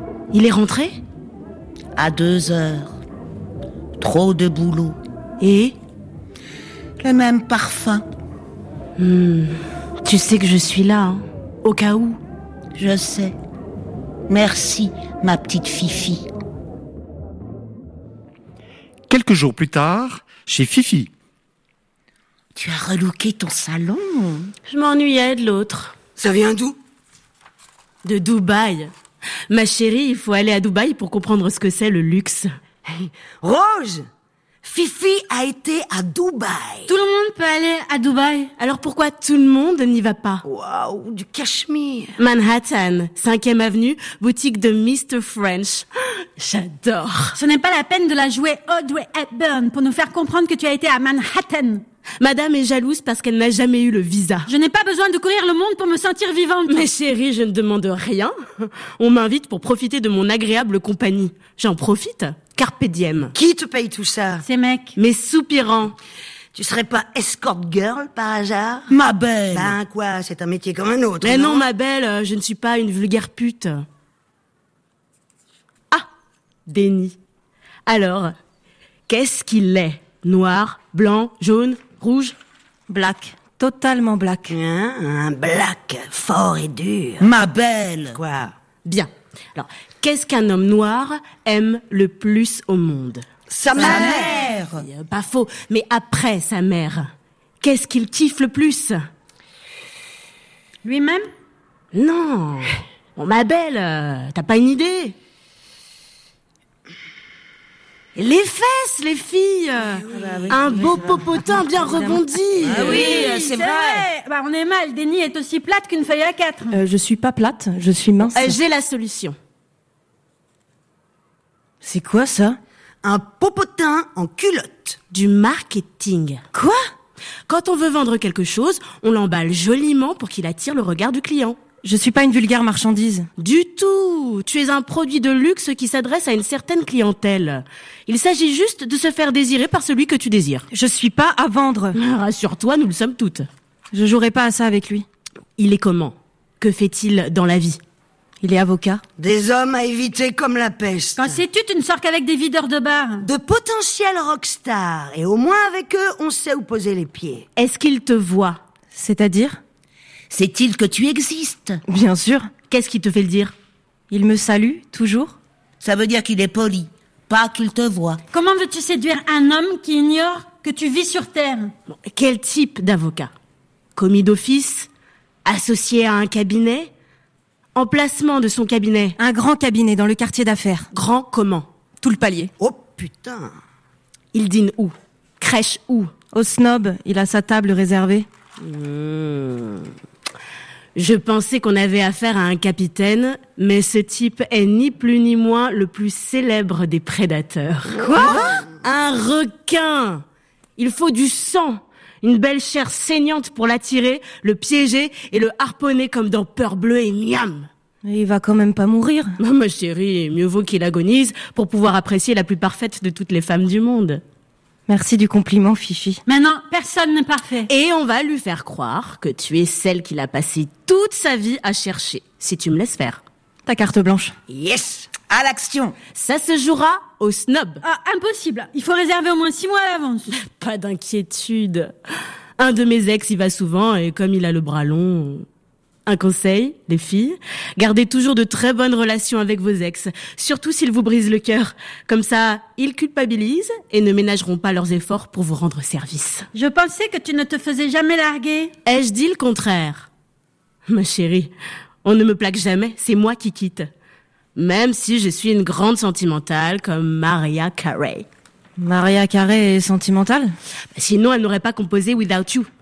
Il est rentré à deux heures. Trop de boulot. Et Le même parfum. Tu sais que je suis là, hein, au cas où. Je sais. Merci, ma petite Fifi. Quelques jours plus tard, chez Fifi. Tu as relooké ton salon. Je m'ennuyais de l'autre. Ça vient d'où De Dubaï. Ma chérie, il faut aller à Dubaï pour comprendre ce que c'est le luxe. Rose Fifi a été à Dubaï. Tout le monde peut aller à Dubaï. Alors pourquoi tout le monde n'y va pas Waouh, du Cachemire. Manhattan, 5e avenue, boutique de Mr. French. J'adore. Ce n'est pas la peine de la jouer Audrey Hepburn pour nous faire comprendre que tu as été à Manhattan. Madame est jalouse parce qu'elle n'a jamais eu le visa. Je n'ai pas besoin de courir le monde pour me sentir vivante. Mais chérie, je ne demande rien. On m'invite pour profiter de mon agréable compagnie. J'en profite. Carpe diem. Qui te paye tout ça Ces mecs. Mais soupirant. Tu serais pas escort girl par hasard Ma belle. Ben quoi, c'est un métier comme un autre. Mais non, ma belle, euh, je ne suis pas une vulgaire pute. Ah, déni. Alors, qu'est-ce qu'il est Noir, blanc, jaune, rouge Black. Totalement black. Hein, un black fort et dur. Ma belle. Quoi Bien. Alors, qu'est-ce qu'un homme noir aime le plus au monde Sa Ma mère mère. Euh, Pas faux, mais après sa mère. Qu'est-ce qu'il kiffe le plus Lui-même Non. Bon, ma belle, euh, t'as pas une idée Les fesses, les filles euh, Un beau popotin bien rebondi c'est vrai. Bah, on est mal. Denis est aussi plate qu'une feuille à quatre. Euh, je suis pas plate, je suis mince. Euh, J'ai la solution. C'est quoi ça un popotin en culotte. Du marketing. Quoi Quand on veut vendre quelque chose, on l'emballe joliment pour qu'il attire le regard du client. Je suis pas une vulgaire marchandise. Du tout Tu es un produit de luxe qui s'adresse à une certaine clientèle. Il s'agit juste de se faire désirer par celui que tu désires. Je suis pas à vendre. Rassure-toi, nous le sommes toutes. Je jouerai pas à ça avec lui. Il est comment Que fait-il dans la vie Il est avocat. Des hommes à éviter comme la peste. Quand Bah, c'est tu, tu ne sors qu'avec des videurs de bar. De potentiels rockstars. Et au moins avec eux, on sait où poser les pieds. Est-ce qu'il te voit C'est-à-dire Sait-il que tu existes Bien sûr. Qu'est-ce qui te fait le dire Il me salue toujours. Ça veut dire qu'il est poli, pas qu'il te voit. Comment veux-tu séduire un homme qui ignore que tu vis sur Terre Bon, Quel type d'avocat Commis d'office Associé à un cabinet Emplacement de son cabinet Un grand cabinet dans le quartier d'affaires. Grand comment Tout le palier. Oh putain. Il dîne où Crèche où Au snob, il a sa table réservée. Je pensais qu'on avait affaire à un capitaine, mais ce type est ni plus ni moins le plus célèbre des prédateurs. Quoi Un requin Il faut du sang une belle chair saignante pour l'attirer, le piéger et le harponner comme dans Peur Bleue et Miam. Mais il va quand même pas mourir. Non, ma chérie, mieux vaut qu'il agonise pour pouvoir apprécier la plus parfaite de toutes les femmes du monde. Merci du compliment, Fifi. Maintenant, personne n'est parfait. Et on va lui faire croire que tu es celle qu'il a passé toute sa vie à chercher, si tu me laisses faire. Ta carte blanche. Yes. À l'action Ça se jouera au snob. Ah, impossible. Il faut réserver au moins six mois à l'avance. Pas d'inquiétude. Un de mes ex y va souvent et comme il a le bras long... Un conseil, les filles, gardez toujours de très bonnes relations avec vos ex, surtout s'ils vous brisent le cœur. Comme ça, ils culpabilisent et ne ménageront pas leurs efforts pour vous rendre service. Je pensais que tu ne te faisais jamais larguer. Ai-je dit le contraire Ma chérie, on ne me plaque jamais, c'est moi qui quitte. Même si je suis une grande sentimentale comme Maria Carey. Maria Carré est sentimentale. Sinon, elle n'aurait pas composé Without You.